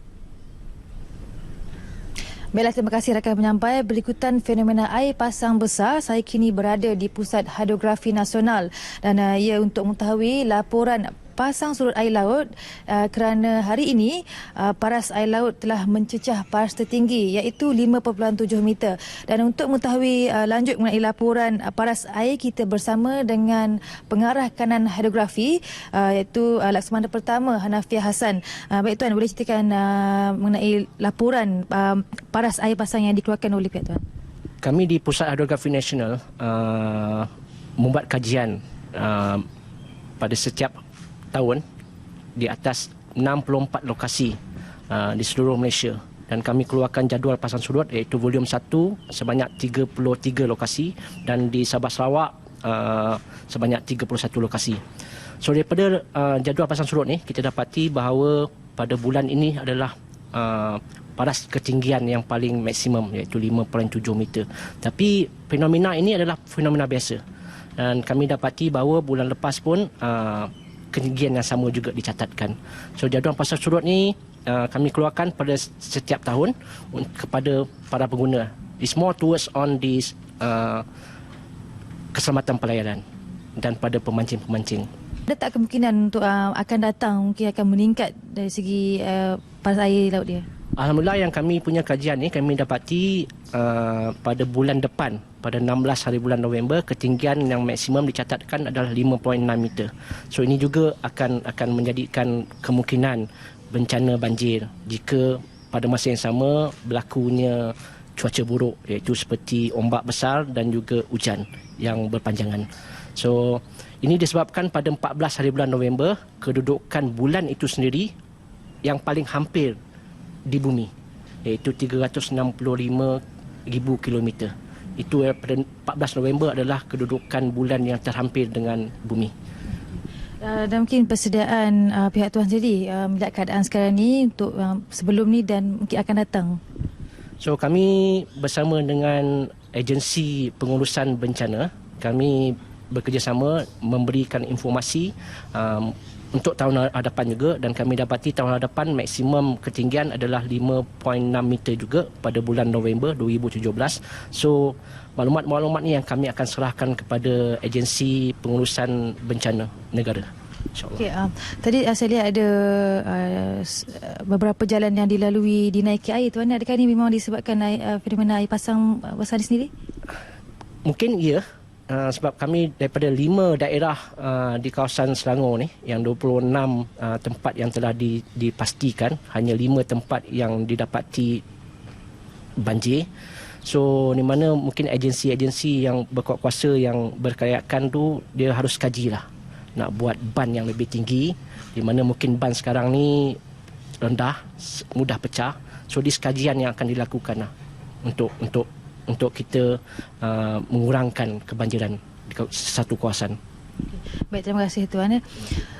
Baiklah, terima kasih rakan penyampai. Berikutan fenomena air pasang besar, saya kini berada di Pusat Hidrografi Nasional. Dan uh, ia untuk mengetahui laporan pasang surut air laut uh, kerana hari ini uh, paras air laut telah mencecah paras tertinggi iaitu 5.7 meter. Dan untuk mengetahui uh, lanjut mengenai laporan uh, paras air kita bersama dengan pengarah kanan hidrografi uh, iaitu uh, Laksamana Pertama Hanafiah Hassan. Uh, baik tuan boleh ceritakan uh, mengenai laporan uh, paras air pasang yang dikeluarkan oleh pihak tuan. Kami di Pusat Hidrografi Nasional uh, membuat kajian uh, pada setiap tahun di atas 64 lokasi uh, di seluruh Malaysia dan kami keluarkan jadual pasang surut iaitu volume 1 sebanyak 33 lokasi dan di Sabah Sarawak uh, sebanyak 31 lokasi. So daripada uh, jadual pasang surut ni kita dapati bahawa pada bulan ini adalah uh, paras ketinggian yang paling maksimum iaitu 5.7 meter. Tapi fenomena ini adalah fenomena biasa. Dan kami dapati bahawa bulan lepas pun uh, ketinggian yang sama juga dicatatkan. So jadual pasal surut ni uh, kami keluarkan pada setiap tahun kepada para pengguna. It's more towards on this uh, keselamatan pelayaran dan pada pemancing-pemancing. Ada tak kemungkinan untuk uh, akan datang mungkin akan meningkat dari segi uh, paras air laut dia? Alhamdulillah yang kami punya kajian ni kami dapati uh, pada bulan depan pada 16 hari bulan November ketinggian yang maksimum dicatatkan adalah 5.6 meter. So ini juga akan akan menjadikan kemungkinan bencana banjir jika pada masa yang sama berlakunya cuaca buruk iaitu seperti ombak besar dan juga hujan yang berpanjangan. So ini disebabkan pada 14 hari bulan November kedudukan bulan itu sendiri yang paling hampir di bumi iaitu 365,000 kilometer. Itu pada 14 November adalah kedudukan bulan yang terhampir dengan bumi. Uh, dan mungkin persediaan uh, pihak tuan sendiri uh, melihat keadaan sekarang ni untuk uh, sebelum ni dan mungkin akan datang. So kami bersama dengan agensi pengurusan bencana, kami bekerjasama memberikan informasi um, untuk tahun hadapan juga dan kami dapati tahun hadapan maksimum ketinggian adalah 5.6 meter juga pada bulan November 2017. So maklumat-maklumat ni yang kami akan serahkan kepada agensi pengurusan bencana negara. Okay, uh, tadi uh, saya lihat ada uh, beberapa jalan yang dilalui dinaiki air tuan. Adakah ini memang disebabkan air, uh, fenomena air pasang uh, besar di sendiri? Mungkin ya. Uh, sebab kami daripada lima daerah uh, di kawasan Selangor ni yang 26 uh, tempat yang telah di, dipastikan hanya lima tempat yang didapati banjir. So di mana mungkin agensi-agensi yang berkuasa yang berkayakan tu dia harus kajilah nak buat ban yang lebih tinggi di mana mungkin ban sekarang ni rendah mudah pecah. So di kajian yang akan dilakukan lah untuk untuk untuk kita uh, mengurangkan kebanjiran di satu kawasan. Baik, terima kasih Tuan.